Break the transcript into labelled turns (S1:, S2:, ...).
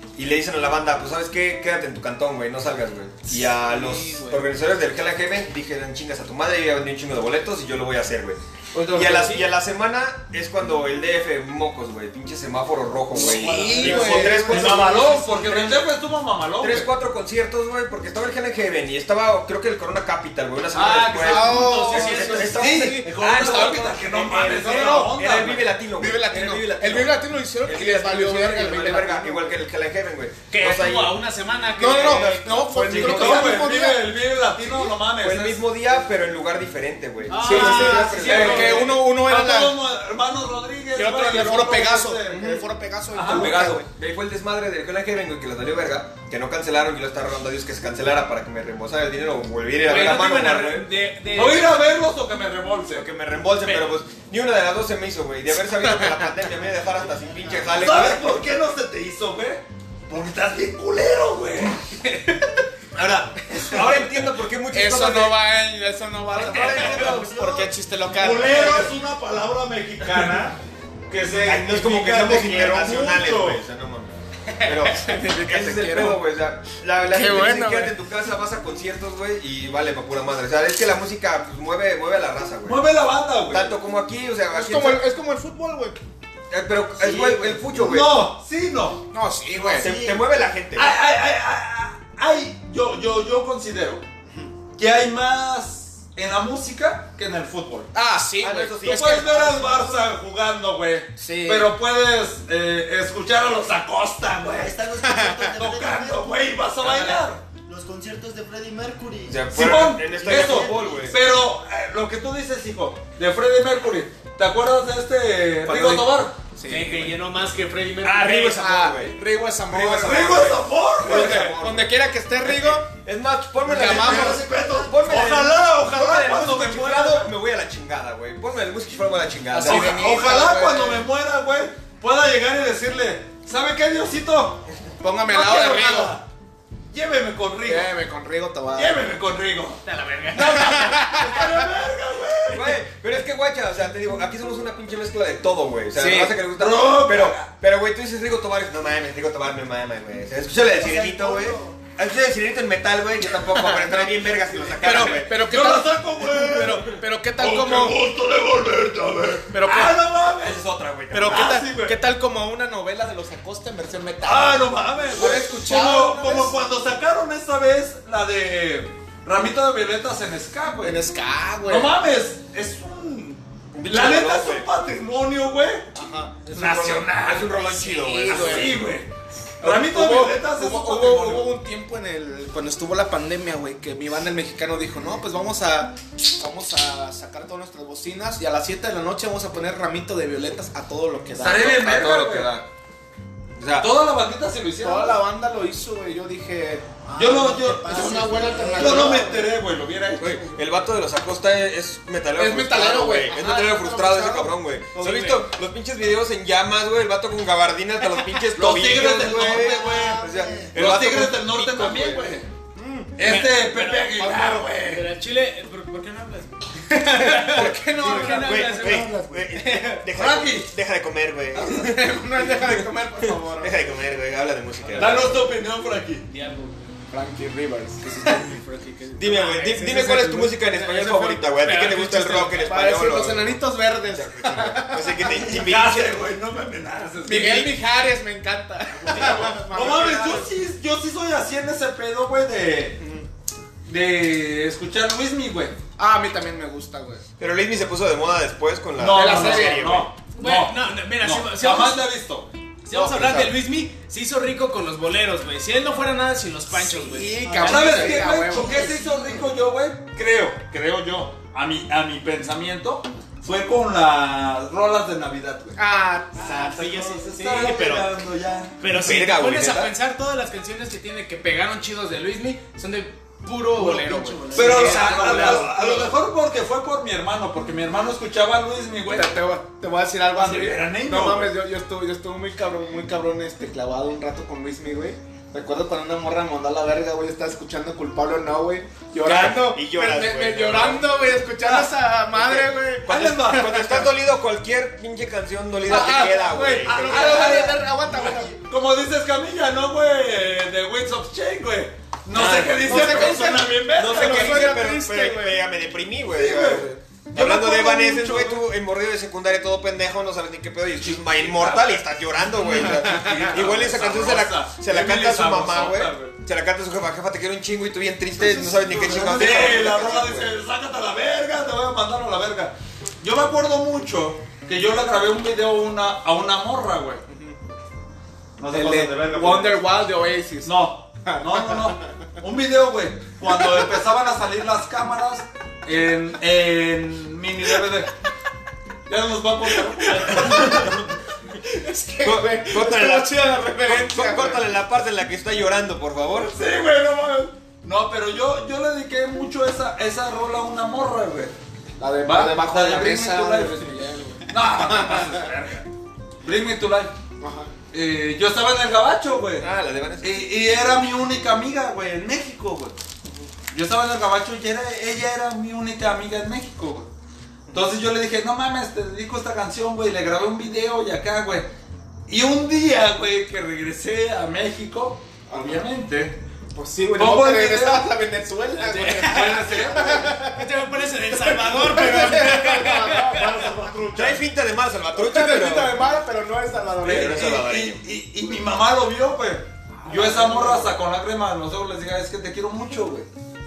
S1: Y le dicen a la banda, pues sabes qué, quédate en tu cantón, güey, no salgas, güey. Y a los
S2: güey.
S1: organizadores del Hell and Heaven dijeron, chingas a tu madre, yo ya vendí un chingo de boletos y yo lo voy a hacer, güey. Y a, la, y a la semana es cuando el DF mocos, güey. Pinche semáforo rojo, güey.
S2: Sí,
S1: Y como
S2: güey.
S1: tres,
S3: Pues
S1: cuatro,
S3: mamalón, porque Renté pues estuvo mamalón.
S1: tres,
S3: güey.
S1: cuatro conciertos, güey. Porque estaba el Hell and Heaven y estaba, creo que el Corona Capital, güey. Una semana
S4: Ah, que
S1: después.
S4: estaba
S2: juntos, sí,
S1: Ah, es-
S2: sí,
S1: es-
S2: sí.
S1: estaba-
S2: Sí,
S1: el
S3: el
S1: Corona
S3: Corona Capital,
S1: Capital,
S3: que no
S1: el-
S3: mames,
S1: el-
S3: era
S1: no,
S3: la onda,
S1: Era el
S3: güey.
S1: Vive Latino, güey.
S2: Vive Latino.
S1: Era
S2: El Vive Latino lo hicieron
S1: El
S2: y
S1: Vive
S2: les
S1: Latino
S2: valió
S1: hicieron
S2: verga
S1: y
S2: el
S1: les
S2: Vive
S1: valió verga,
S2: Latino.
S1: Igual que el Hell and Heaven, güey.
S4: Que
S1: O sea,
S4: estuvo
S1: y-
S4: a una semana que.
S2: No, no, no. No, fue
S1: el
S2: creo que fue
S1: mismo
S2: el
S1: día,
S2: mismo
S3: El vive,
S2: día.
S3: el vive latino, no mames.
S1: Fue el
S3: es-
S1: mismo día, pero en lugar diferente, güey.
S4: Ah,
S2: Sí, sí,
S3: Ah,
S2: sí,
S3: sí,
S2: sí,
S3: sí,
S2: que
S3: güey.
S2: uno, uno era
S3: Nosotros,
S2: la,
S3: hermanos Rodríguez.
S2: y otro
S3: güey,
S2: en el foro
S3: otro,
S2: Pegaso.
S3: este,
S2: En el foro Pegaso. en
S3: Ajá,
S1: Al
S2: Toluca,
S1: Pegaso.
S2: güey.
S1: Ah, De ahí fue el desmadre del Hell and Heaven, güey, que les valió verga. Que no cancelaron, yo lo estaba rogando a Dios que se cancelara para que me reembolsara el dinero o volviera a ir a
S4: Güey, no te
S1: ver la mano, ¿eh?
S4: iban a.
S1: güey.
S4: re- de- de-
S3: O ir a verlos o que me rebolse.
S1: O que me reembolsen, pero pues ni una de las dos se me hizo, güey. De haber sabido que la pandemia me iba a dejar hasta sin pinche jale.
S3: ¿Sabes
S1: güey.
S3: por qué no se te hizo, güey? Porque estás bien culero, güey.
S1: Ahora, ahora entiendo por qué muchos
S2: Eso
S1: de-
S2: no va, en- eso no va.
S1: Ahora entiendo por
S2: Porque
S1: qué.
S2: chiste local.
S3: Culero es una palabra mexicana que se.
S1: Ay, No es como que
S3: significa
S1: somos
S3: te quiero
S1: internacionales,
S3: mucho.
S1: güey. O sea, no mames. Pero ese es el
S2: quiero.
S1: pedo, güey. O sea, la, la
S2: Qué
S1: gente
S2: bueno,
S1: dice, quédate
S2: güey.
S1: en tu casa, vas a conciertos, güey, y vale pa' pura madre. O sea, es que la música pues, mueve, mueve a la raza, güey.
S3: Mueve la banda, güey.
S1: Tanto como aquí, o sea,
S2: Es
S1: aquí
S2: como,
S1: en-
S2: el, es como el fútbol, güey.
S1: Eh, Pero es güey, el fucho, güey.
S3: No, Ah, sí, no.
S2: No, sí, güey.
S1: Se- Te mueve la gente. güey.
S3: Ay, ay, ay, ay, ay, yo, yo, yo considero que hay más en la música que en el fútbol.
S2: Ah, sí,
S1: Ah, no,
S2: güey.
S1: eso sí.
S3: Tú
S2: Es
S3: puedes
S2: que-
S3: ver al Barça jugando, güey.
S2: Sí.
S3: Pero puedes eh, escuchar a los Acosta, güey.
S5: Están los conciertos de Freddie
S3: Tocando,
S5: Mercury.
S3: güey, y vas a bailar.
S5: Los conciertos de Freddie Mercury.
S1: O sea, fuera-
S3: Simón,
S1: en esta
S3: eso.
S1: fútbol, güey.
S3: Pero eh, lo que tú dices, hijo, de Freddie Mercury. ¿Te acuerdas de este eh, Rigo
S1: Patrick.
S3: Tobar?
S2: Sí,
S4: Sí, que
S2: güey.
S4: llenó más que Freddy Mercury.
S1: Ah, Rigo es
S2: Ah,
S1: amor, güey.
S2: Rigo es amor.
S1: Rigo es
S2: güey.
S1: amor.
S3: Rigo Tobar, güey.
S1: Rigo es
S2: Donde- Donde quiera que esté Rigo,
S1: Es más, ponme
S2: Te
S1: la
S2: amamos.
S1: Ponme la-
S3: Ojalá,
S1: ponme
S3: ojalá
S1: el
S3: cuando me
S1: músico
S3: muera.
S1: chiflado, me voy a la chingada, güey. Ponme el músico y me voy a la chingada.
S2: Así
S1: Ojalá.
S2: de-
S3: Ojalá
S2: güey.
S3: cuando me muera, güey, pueda llegar y decirle, ¿sabe qué, Diosito?
S2: póngame al
S3: No
S2: lado de
S3: quiero
S2: Rigo.
S3: nada. Lléveme con Rigo.
S2: Lléveme con Rigo Tobar.
S3: Lléveme con Rigo.
S4: A la verga.
S1: Güey, pero es que guacha, o sea, te digo, aquí somos una pinche mezcla de todo, güey. O sea,
S2: Sí.
S1: la raza que le gusta.
S3: Rock.
S1: Pero, pero, güey, tú dices Rigo Tobar, y no mames, Rigo Tobar me mames, güey. O sea, escúchale el sirenito, güey. Escúchale el sirenito en metal, güey. Yo tampoco, pero estaría bien vergas si lo sacaran,
S2: Pero,
S1: güey.
S2: pero qué
S3: Yo la
S2: tal.
S3: saco, güey.
S2: Pero, pero qué tal
S3: Con qué
S2: como.
S3: gusto de volverte a ver.
S2: Pero pues, qué-
S3: ah, no mames.
S1: Esa es otra, güey.
S2: Pero qué
S3: Ah,
S2: tal,
S3: sí, güey.
S2: qué tal como una novela de los Acosta en versión metal.
S3: Ah, no mames.
S2: Lo he
S3: güey.
S2: escuchado
S3: Como,
S2: una
S3: como
S2: vez.
S3: cuando sacaron esta vez la de Ramito de Violetas en Ska, güey.
S2: En ska, güey.
S3: No mames. Es un. La neta es un patrimonio, güey.
S2: Ajá.
S1: nacional. Es un rolón chido, güey.
S2: Sí, güey.
S3: Así, güey. Ramito de
S2: Hubo-
S3: Violetas es
S2: hubo-
S3: un
S2: hubo- hubo
S3: patrimonio.
S2: un tiempo en el cuando estuvo la pandemia, güey, que mi banda el mexicano dijo, "No, pues vamos a vamos a sacar todas nuestras bocinas y a las 7 de la noche vamos a poner ramito de violetas a todo lo que da."
S3: Estaré bien
S1: A todo
S3: verga,
S1: lo que
S3: güey.
S1: da. O sea,
S3: Toda la bandita se lo hicieron.
S2: Toda la banda lo hizo, güey. Yo dije,
S5: Ah,
S3: Yo no, yo.
S5: te pases,
S2: es una buena
S5: güey.
S2: alternativa.
S3: Yo no me enteré, güey, lo hubiera hecho.
S1: Güey, el vato de los Acosta es, es metalero
S2: Es
S1: frustrado,
S2: metalero, güey.
S1: Es
S2: Ajá,
S1: metalero
S2: es
S1: frustrado ese
S2: frustrado.
S1: cabrón, güey. ¿Se
S2: Oye,
S1: han visto los pinches videos en llamas, güey? El vato con gabardina hasta los pinches
S3: Los
S1: tobillos,
S3: Tigres del Norte,
S1: O sea,
S5: güey.
S1: el
S3: Los
S1: vato
S3: Tigres
S1: con-
S3: del Norte
S1: pico,
S3: también, güey. Este Pepe Aguilar, güey.
S4: Pero al Chile, ¿por, por qué no hablas?
S2: "¿Por qué no?"
S4: ¿Por qué no
S1: Güey,
S4: hablas?
S1: güey,
S4: güey?
S1: güey, deja,
S3: Frankie.
S1: deja de comer, güey.
S2: no deja de comer, por favor.
S1: Deja de comer, güey. Habla de música.
S3: Danos tu opinión por aquí.
S4: Diablo. güey.
S2: Frankie Rivers. que sí
S1: Dime, güey, di-
S4: Ese-
S1: dime
S4: ese
S1: cuál es
S4: es
S1: tu
S4: el-
S1: música en español
S4: ese fue-
S1: favorita, güey. A ti que te
S4: Pero,
S1: gusta el rock en
S2: Para decir
S1: español.
S2: los
S1: o-
S2: enanitos verdes.
S1: Así que te te
S3: Cáceres,
S1: invito-
S3: güey, no me amenaces.
S2: Miguel Mijares me encanta.
S3: No mames, yo sí, yo sí soy así en ese pedo, güey, de. De escuchar Luismi, güey.
S2: Ah, a mí también me gusta, güey.
S1: Pero Luismi se puso de moda después con la.
S2: No, la
S1: con la
S2: serie,
S1: güey.
S3: no.
S4: Bueno,
S3: no,
S4: no, no, mira,
S3: no,
S4: si, si
S3: jamás
S4: vamos,
S3: la he visto.
S4: si vamos a
S1: no,
S4: hablar
S1: pensaba.
S4: de Luismi, se hizo rico con los boleros, güey. Si él no fuera nada sin los panchos, güey.
S2: Sí, cabrón.
S3: ¿Sabes
S2: sí,
S3: qué,
S2: a
S3: güey?
S2: huevo.
S3: ¿Por qué se hizo rico yo, güey? Creo, creo yo. A mi, a mi pensamiento fue con las rolas de Navidad, güey.
S2: Ah,
S4: Ah, sí, ya sí, sí, sí,
S3: Estaba
S4: pero,
S3: pegando ya.
S4: pero si
S1: Verga,
S4: te
S1: güey,
S4: pones a
S1: ¿neta?
S4: pensar, todas las canciones que tiene que pegaron chidos de Luismi son de puro bolero,
S5: pinche
S4: güey.
S5: bolero.
S3: Pero
S4: Sí,
S3: o sea,
S4: algo
S3: a,
S4: volado.
S3: a- a lo mejor porque fue por mi hermano, porque mi hermano escuchaba a Luis, mi güey.
S2: Te, te voy- te voy a decir algo
S3: Así
S2: Andrew.
S3: era niño,
S2: No
S3: güey.
S2: mames, yo, yo estuve, yo estuve muy cabrón, muy cabrón este, clavado un rato con Luis Mi, güey. Recuerdo cuando una morra me mandó a la verga, güey, estaba escuchando culpable o no, güey. Llorando.
S1: Y lloras,
S2: Me- me-
S1: güey,
S2: me llorando, güey, escuchando a esa madre, güey.
S1: Cuando, cuando estás dolido, cualquier pinche canción dolida
S2: Ah,
S1: te queda, güey.
S2: pero- pero-
S3: Ah,
S2: pero-
S3: ah,
S2: pero- Aguanta, aguanta.
S3: Como dices Camilla, ¿no, güey? De Winds of Change, güey. No
S1: Ah,
S3: sé qué
S1: no
S3: dice,
S2: sé qué
S3: pero
S2: dice.
S3: suena bien verga,
S1: Ah, No sé qué
S2: Pero
S1: dice,
S2: suena
S1: pero,
S2: triste,
S1: pero-
S2: güey.
S1: pero ya me deprimí, güey.
S3: Sí, güey.
S1: Y
S3: Yo me
S1: Hablando de
S3: acuerdo
S1: Evanescence,
S3: mucho,
S1: güey,
S3: güey.
S1: tú en morrido de secundaria todo pendejo, no sabes ni qué pedo, y escuchas My Immortal y estás llorando, güey. O sea, Igual esa canción se la, se la canta a su mamá, güey. Se la canta a su jefa, jefa, te quiero un chingo y tú bien triste, no sabes ni qué chingados.
S3: Sí,
S1: te-
S3: la rola dice, sácate a la verga, te voy a mandar a la verga. Yo me acuerdo mucho que yo le grabé un video a una, a una morra, güey. No
S2: El
S3: cosas
S2: de
S3: verga, pero-
S2: Wonderwall de Oasis.
S3: No, no, no, no. Un video, güey. Cuando empezaban a salir las cámaras en, en mini DVD. Ya nos vamos.
S2: Es que,
S1: Co-
S2: güey,
S1: córtale
S2: estuvo
S1: la-
S2: chida la
S1: Co-
S2: referencia. güey.
S1: Córtale la parte en la que está llorando, por favor.
S3: Sí, güey, no mames. No, pero yo, yo le dediqué mucho esa, esa rola a una morra, güey.
S2: La de
S3: Va,
S2: la
S1: Ah,
S2: debajo
S3: la
S2: de
S3: de
S2: la
S3: Bring Me
S2: mesa.
S3: to
S2: güey,
S3: Life.
S2: de Luis Miguel, güey.
S3: No, no te pases, verga. Bring me to life.
S2: Ajá.
S3: Eh, yo estaba en el gabacho, güey.
S1: Ah, la de Evanescence.
S3: Y, y era mi única amiga, güey, en México, güey. Yo estaba en el gabacho y era- ella era mi única amiga en México, güey. Entonces yo le dije, no mames, te dedico esta canción, güey. Le grabé un video y acá, güey. Y un día, güey, que regresé a México, obviamente.
S2: Pues sí, güey.
S3: Pongo
S2: No
S3: el video.
S2: regresabas a Venezuela, güey.
S3: Puede ser, güey.
S4: Este me parece en El Salvador, pero.
S1: Trae finta de mal, Salvatrucha,
S2: Trucha
S1: pero...
S2: de mar, pero no es
S1: Pero
S2: salvadoreño.
S1: es salvadoreño.
S3: Y, y- y- y mi mamá lo vio, güey. Yo esa morra hasta con la crema de los ojos les dije, "Ah, es que te quiero mucho, güey.